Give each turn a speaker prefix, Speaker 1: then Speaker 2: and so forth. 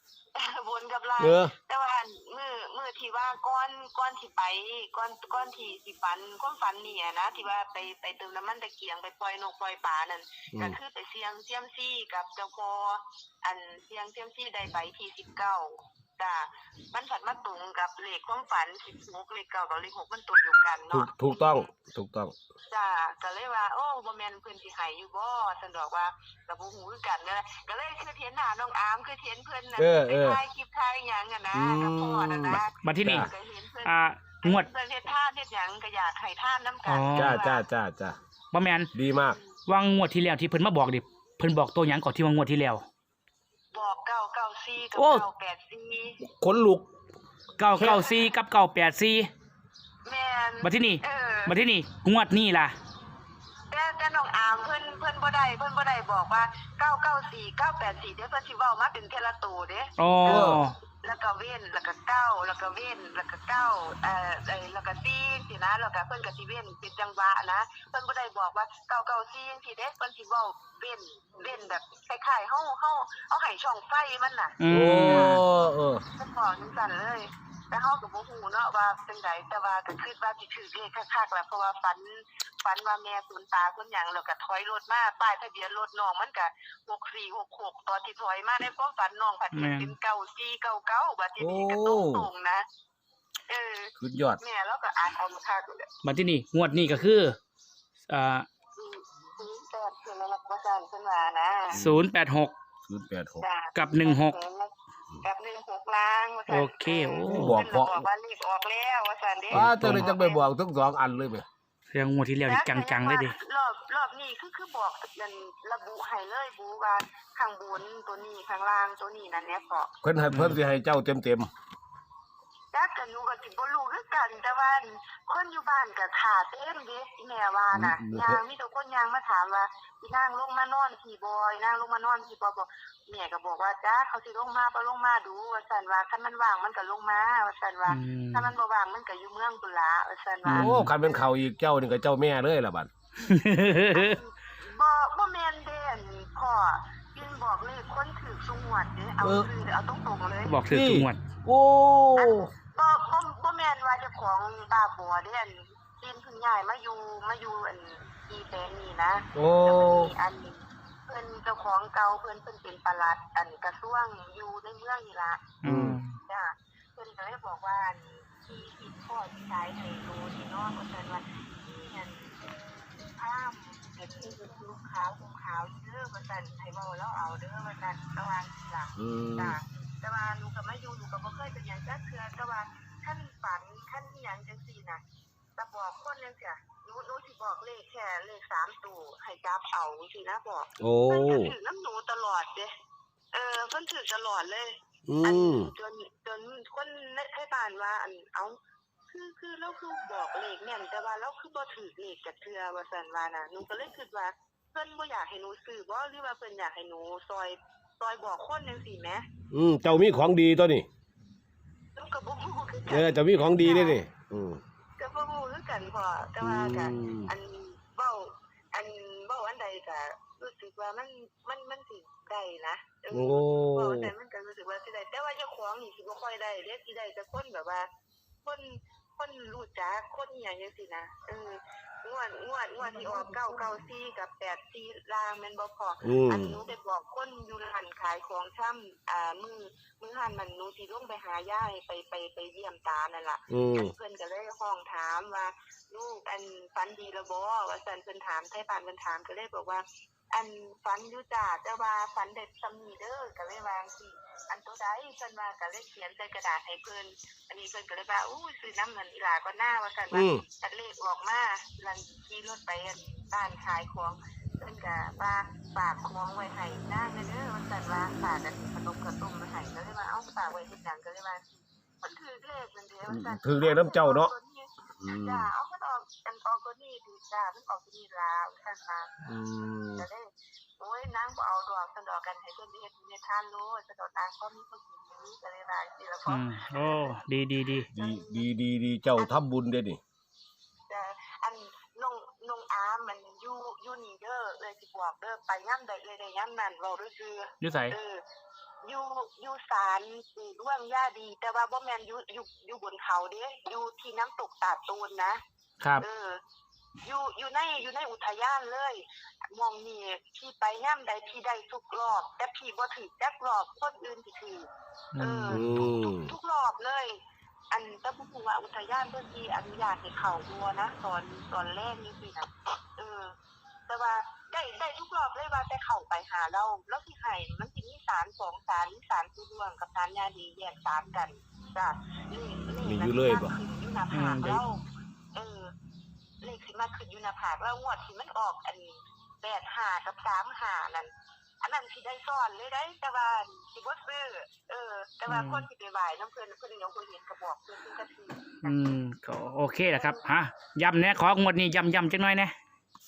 Speaker 1: บนกับล่าง
Speaker 2: เออ
Speaker 1: แต่ว่ามือมือที่ว่าก้อนก้อนที่ไปก้อนก้อนที่สิฝันก้อนฝันเนี่ยนะที่ว่าไปไปเติมน้ำมันตะเกียงไปปล่อยนกปล่อยปลานั่น
Speaker 2: อื
Speaker 1: ก็
Speaker 2: ม
Speaker 1: คือไปเสียงเซียมซี่กับเจ้าพ่ออันเสียงเซียมซี่ได้ใบที่สิบเก้า จ้ามันฝันมาตรงกับเลขความฝันสิบหกเลขเก้ากับเลขหกมันตัวเดียวกัน
Speaker 2: ถูก
Speaker 1: เนาะ
Speaker 2: ถูกต้องถูกต้อง
Speaker 1: จ้าก็เลยว่า โอ้บ่แม่นเพิ่นสิให้อยู่บ่สันดอกว่าก็บ่ฮู้คือกันเด้อก็เลยคือเทียนหน้าน้องอามคือเทียนเพิ่นน่ะ
Speaker 2: เออ
Speaker 1: ไป
Speaker 2: เออ
Speaker 1: ถ่ายคลิปถ่ายหยังอะนะกับพ่อน่ะนะ
Speaker 3: บัดที่นี่
Speaker 1: ก็เห็นเพิ่น
Speaker 3: อ่างวด
Speaker 1: เพิ่นเฮ็ดท่าเฮ็ดหยังก็อยากให้ท่านน้ำกั
Speaker 3: อ๋
Speaker 1: น
Speaker 3: อ
Speaker 2: จ้าจ้าจ้าจ้า
Speaker 3: บ่แม่น
Speaker 2: ดีมาก
Speaker 3: วางงวดที่แล้วที่เพิ่นมาบอกดิเพิ่นบอกตัวหยังก่อนที่ว่างวดที่แล้ว
Speaker 1: บอก994กับ
Speaker 3: โอ้
Speaker 1: 984
Speaker 2: ขนลุก
Speaker 3: 994กับ984
Speaker 1: แม่น
Speaker 3: บัดที่นี่
Speaker 1: เออ
Speaker 3: บัดที่นี่งวดนี้ล่ะ
Speaker 1: แต่แต่น้องอามเพิ่นเพิ่นบ่ได้เพิ่นบ่ได้บอกว่า994 984เดี๋ยวเพิ่นสิเว้ามาเป็นเทละตัวเด้
Speaker 3: อ๋อ
Speaker 1: แล้วก็เว้นแล้วก็เก้าแล้วก็เว้นแล้วก็เก้าเอ่อไอ้แล้วก็ซีสินะแล้วก็เพิ่นก็สิเว้นเป็นจังหวะนะเพิ่นบ่ได้บอกว่าเก้าเก้าซีจังซี่เด้เพิ่นสิเว้าเว้นเว้นแบบคล้ายๆเฮาเฮาเอาให้ช่องไฟมันน่ะ
Speaker 3: อื
Speaker 2: โอ้
Speaker 3: ม
Speaker 2: เออ
Speaker 1: เพิ่นบอกจังซั่นเลย แต่เฮาก็บ่ฮู้เนาะว่าเป็นไดแต่ว่าก็คิดว่าสิถือเลขคักๆแหละเพราะว่าฝันฝันว่าแม่สูญตาคนหยังแล้วก็ถอยรถมาป้ายทะเบียนรถน้องมันก็6466ตอนที่ถอยมาในความฝันน้องผัดเห็นเป็น9499บัดทีนี้ก็ตรงๆนะเออ
Speaker 2: สุดยอด
Speaker 1: แม่แล้วก็อ่านเอามาคักเลย
Speaker 3: บัดที่นี่งวดนี้ก็คืออ่า
Speaker 1: อืมอืมแต่เพิ่นมาว่าซั่นเพิ่นว่านะ
Speaker 3: 086
Speaker 2: ศูนย์แปดหก
Speaker 1: จ้ะ
Speaker 3: กับ16
Speaker 1: กั บ16ล้างว่าซั่น
Speaker 3: โอเคโอ้
Speaker 2: บอกเพราะ
Speaker 1: พิ่นบอกว่าเลขออกแล้วว่าซั่นเด้
Speaker 2: อ้าเจ้าเลยจังไปบอกทั้งสองอันเลยไป
Speaker 3: เรื่องงวดที่แล้วนี่จังๆเลยดิ
Speaker 1: รอบรอบนี้คือคือบอกนั่นระบุให้เลยบูว่าข้างบนตัวนี้ข้างล่างตัวนี้นั่นแหละพอ
Speaker 2: เพิ่นให้เพิ่นสิให้เจ้าเต็มเต็ม
Speaker 1: จักกันหนูก็สิบ่รู้คือกันแต่ว่าคนอยู่บ้านก็ท่าเต้นเด้อีแม่ว่าน่ะยางมีแต่คนยางมาถามว่า อีนางลงมานอนพี่บ่อีนางลงมานอนพี่บ่บอกแม่ก็บอกว่าจ้าเขาสิลงมาบ่ลงมาดูว่าซั่นว่าคันมันว่างมันก็ลงมาว่าซั่นว่า
Speaker 3: อืม
Speaker 1: ถ้ามันบ่ว่างมันก็อยู่เมืองพุ่นล่ะว่าซั่นว่า
Speaker 2: โอ้คันเป็นเขาอีกเจ้านี่ก็เจ้าแม่เลยล่ะบัด
Speaker 1: บ่บ่แม่นเด้อันพ่อยินบอกเลขคนถือสุงวดเด้เอาคือเอาตรงๆเลย
Speaker 3: บอกถือทุกงวด
Speaker 2: โอ้
Speaker 1: บ่บ่บ่แม่นว่าเจ้าของบาบัวเด้อันยินเพิ่งย้ายมาอยู่มาอยู่อัน อีแปลงนี้นะ
Speaker 2: โอ้
Speaker 1: แล้วมันมีอันเพิ่นเจ้าของเก่าเพิ่นเพิ่นเป็นปลัด อันกระทรวงอยู่ในเมืองนี่ล่ะ
Speaker 3: อืม
Speaker 1: จ้ะเพิ่นก็เลยบอกว่าอันที่ที่พ่อที่ชายให้รู้ที่เนอกเพราะฉะนั้นว่าที่อันข้ามเด็กที่ลูกขาวลูกขาวเด้อว่าซั่นให้เว้าแล้วเอาเด้อว่าซั่นระวังทีหลัง
Speaker 2: อืม
Speaker 1: จ้ะแต่ว่าหนูก็มาอยู่หนูก็บ่เคยเป็นหยังจักเทื่อแต่ว่าท่านฝันท่านอีหยังจังซี่น่ะแต่บอกคนจังซี่ หนูหนูสิบอกเลขแค่เลขสามตัวให้จับเอาสินะบอก
Speaker 2: โอ้
Speaker 1: เพิ่นก็ถือน้ำหนูตลอดเด้เออเพิ่นถือตลอดเลย
Speaker 2: อื
Speaker 1: อัน
Speaker 2: ม
Speaker 1: จนจนคนในให้บ้านว่า อันเอาคือคือเราคือบอกเลขแม่นแต่ว่าเราคือบ่ถือเลขจากเทื่อว่าซั่นว่าน่ะหนูก็เลยคิดว่าเพิ่นบ่อยากให้หนูซื้อบ่หรือว่าเพิ่นอยากให้หนูซอยซอยบอกคนจังซี่แหม
Speaker 2: อืมเจ้ามีของดีตัวนี้
Speaker 1: หนูก็บ่ฮู้คือกั
Speaker 2: เออเจ้ามีของดีเด้นี่อืม
Speaker 1: ก็บ่ฮู้คือกันพอแต่ว่าก็
Speaker 2: อืม
Speaker 1: อันเว้า อันเว้าอันใดก็รู้สึกว่ามันมันมันสิได้นะเออ
Speaker 2: โอ้
Speaker 1: เว้าอันใดมันก็รู้สึกว่าสิได้แต่ว่าเจ้าของนี่สิบ่ค่อยได้เด้สิได้แต่คนแบบว่า คนคนรู้จักคนอหย่างจังซี่นะเออ งวดงวดงวดที่ออกเก้าเก้าซี่กับแปดซี่ลางแมันบ่พอ
Speaker 2: อืม
Speaker 1: อันหนูได้บอกคนอยู่ร้านขายของช่ำอ่ามือมือหันมันหนูสิลงไปหาย่ายไปไปไปเยี่ยมตานั่นล่ะ
Speaker 2: อืม
Speaker 1: อันเพิ่นก็เลยห้องถามว่า ลูกอันฝันดีและบ่ว่าซั่นเพิ่นถามไทบ้านเพิ่นถามก็เลยบอกว่า อันฝันอยู่จ้าแต่ว่าฝันเด็ดซำนี้เด้อก็เลยวาจั่งสิอันตัวใดเพิ่นว่าก็เลยเขียนใส่กระดาษให้เพิ่นอันนี้เพิ่นก็เลยว่าอู้ซื้อน้ำเงินอีหลาก็น่าว่าซั่นว่า
Speaker 2: อืม
Speaker 1: ตัดเลขออกมาลันขี่รถไปอันบ้านขายของเพิ่นก็ว่าฝากของไว้ให้นางเด้อว่าซั่นว่าฝากกันขนมกระตุ้มมาให้ก็เลยว่าเอ้าฝากไว้เฮ็ดหยังก็เลยว่ามันถือเลขมันเด้อว่าซั่น
Speaker 2: ถือเรียกน้ำเจ้าเนาะ อืม
Speaker 1: จ้าเอามันออกอันออกตัวนี้ถือจ้ามันออกตัวนี้ลาว่าซั่นมา
Speaker 2: อืม
Speaker 1: ก็เลยโอ้ยนางบ่เอาดอกสันดอกกันให้เพิ่นเฮ็ดในทานโลดสันดอกนางก็มีคนกินอยู่นี่ก็เลยว่าสิละพอ
Speaker 3: อืมโอ้ดีดีดี
Speaker 2: ดีดีดีดีเจ้าทำบุญเด้อนี่
Speaker 1: แต่อันน้องน้องอามมันอยู่อยู่นี่เด้อเลยสิบอกเด้อไปย่ำใดเลยได้ย่ำนั่นเว้าด้วยคือ
Speaker 3: อยุใส
Speaker 1: เออ อยู่อยู่ศาลสี่ร่วงย่าดี แต่ว่าบ่แม่นอยู่อยู่อยู่บนเขาเด้อยู่ที่น้ำตกตาดตูนนะครับ เออ อยู่อยู่ในอยู่ในอุทยานเลยมองนี่พี่ไปย่ำใดพี่ได้ทุกรอบ แต่พี่บ่ถือจักรอบคนอื่นสิถือ
Speaker 3: อื
Speaker 1: เอ
Speaker 3: ม
Speaker 1: อ
Speaker 2: อืม
Speaker 1: ทุกรอบเลย อันแต่ผู้ผู้ว่าอุทยานเพื่อที่อนุญาตให้เข้าบัวนะตอนตอนแรกนี่สินะเออ แต่ว่าได้ได้ทุกรอบเลยว่าแต่เข้าไปหาเราแล้วที่ให้มัน สิมีสารสองสารมีสารผู้ร่วงกับสารยาดีแยกสารกันจ้ะนี่
Speaker 2: มีอยู่เลยบ่
Speaker 1: ขึ้นอยู่หน้าผากเราเออเลขสิมาขึ้นอยู่หน้าผากเรางวดที่มันออกอันแปดหากับสามหานั่นอันนั้นที่ได้ซ่อนเลยได้ แต่ว่าสิบ่ซื้อเออ แต่ว่าคนที่ไปไหว้น้ำเพิ่นเพิ่นยังบ่เห็นก็บอกเพิ่นเพิ่นก็ซื้อ
Speaker 3: อืมก็โอเคแหละครับฮะย้ำแน่ของวดนี้ย้ำย้ำจังหน่อยแน่